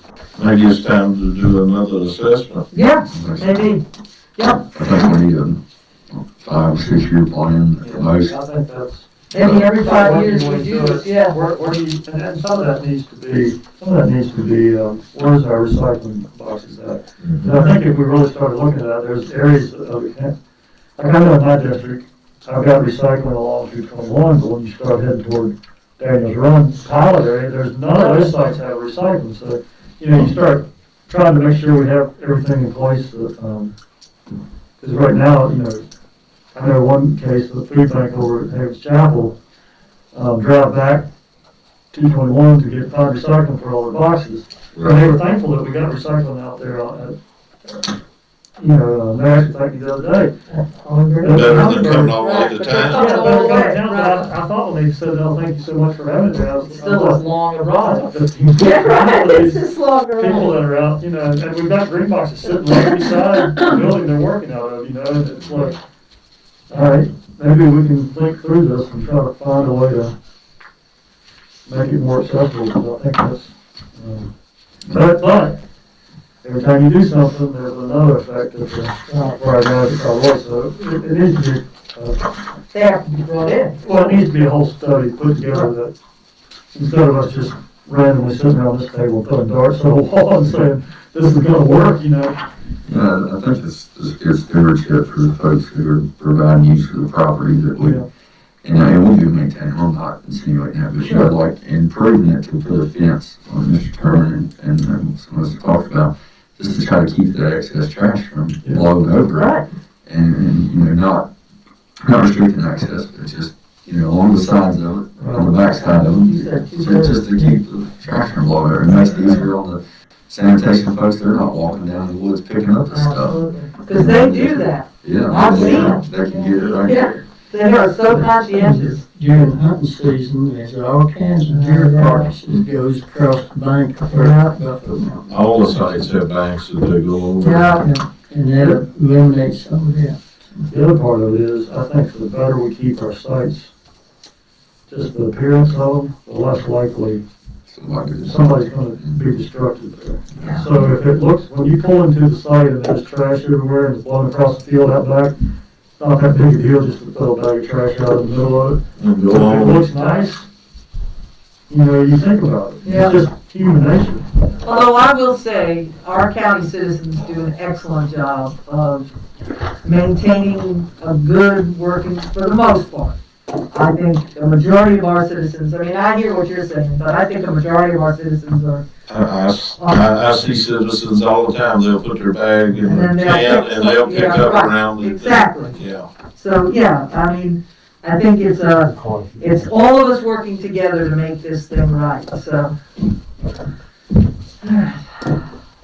Maybe it's time to do another assessment. yeah, I maybe, yeah. think we need a five, six year plan at the most. I think that's. Maybe every five Well, years when we do it, this, yeah, Where, where you, and then some of that needs to be, some of that needs to be, um, where's our recycling boxes at? And I think if we really started looking at that, there's areas of, like I know in my district, I've got recycling along through twenty-one, but when you start heading toward Daniel's Run pilot area, there's none of those sites have recycling, so, you know, you start trying to make sure we have everything in place, that, um, because right now, you know, I know one case with food bank over at Davis Chapel, um, drive back two twenty-one to get find recycling for all their boxes. And they were thankful that we got recycling out there, uh, you know, uh, Nash, thank you the other day. Better than coming all the way to town. Yeah, but it got down, but I, I thought when they said, oh, thank you so much for having us. it's still as long a run. Yeah, longer people that are out, you know, and we've got green boxes sitting right beside the building they're working out of, you know, and it's like, all right, maybe we can think through this and try to find a way to make it more accessible, because I think that's, um, but, but, every time you do something, there's another effect of the, uh, where I know it's all was, so it, it needs to be, uh, They have to be brought in, well, it needs to be a whole study put together that, instead of us just randomly sitting around this table putting darts on the wall and saying, this is gonna work, you know? Yeah, Uh, I think it's, it's good stewardship for the folks who are providing use of the property that we, Yeah. and, and we do maintain home occupancy have but you would like improving it to put a fence on Mr. Turner and, and um, some of us talked about, just to try to keep that excess trash from Yeah. blowing over. right, and, and you know, not not restricting access, but just you know, along the sides of it, on the back side of you them, said two so thirds. just to keep the trash from blowing over. It makes it easier on the sanitation folks; they're not walking down the woods picking up the stuff. Because they do that, Yeah, I've seen it. They can get it right Yeah. there. they are so conscientious, during hunting season, there's all kinds of deer uh, carcasses goes across the bank of Burnt Buffalo Mountain. All the sites have banks that they go over. yeah, And that eliminates some of that. The other part of it is, I think the better we keep our sites, just the appearance of them, the less likely Somebody just- somebody's gonna be destructive there. So if it looks, when you pull into the site and there's trash everywhere and it's blowing across the field out back, it's not that big a deal just to throw a bag of trash out in the middle of it. And If go it on. looks nice, you know, you think about it. Yeah. It's just human nature. Although I will say, our county citizens do an excellent job of maintaining a good working, for the most part. I think the majority of our citizens, I mean, I hear what you're saying, but I think the majority of our citizens are, I, I s- I- I see citizens all the time, they'll put their bag in And the then they'll can pick- and they'll pick yeah, up right. around the. Exactly. Yeah. so, yeah, I mean, I think it's a, it's all of us working together to make this thing right, so.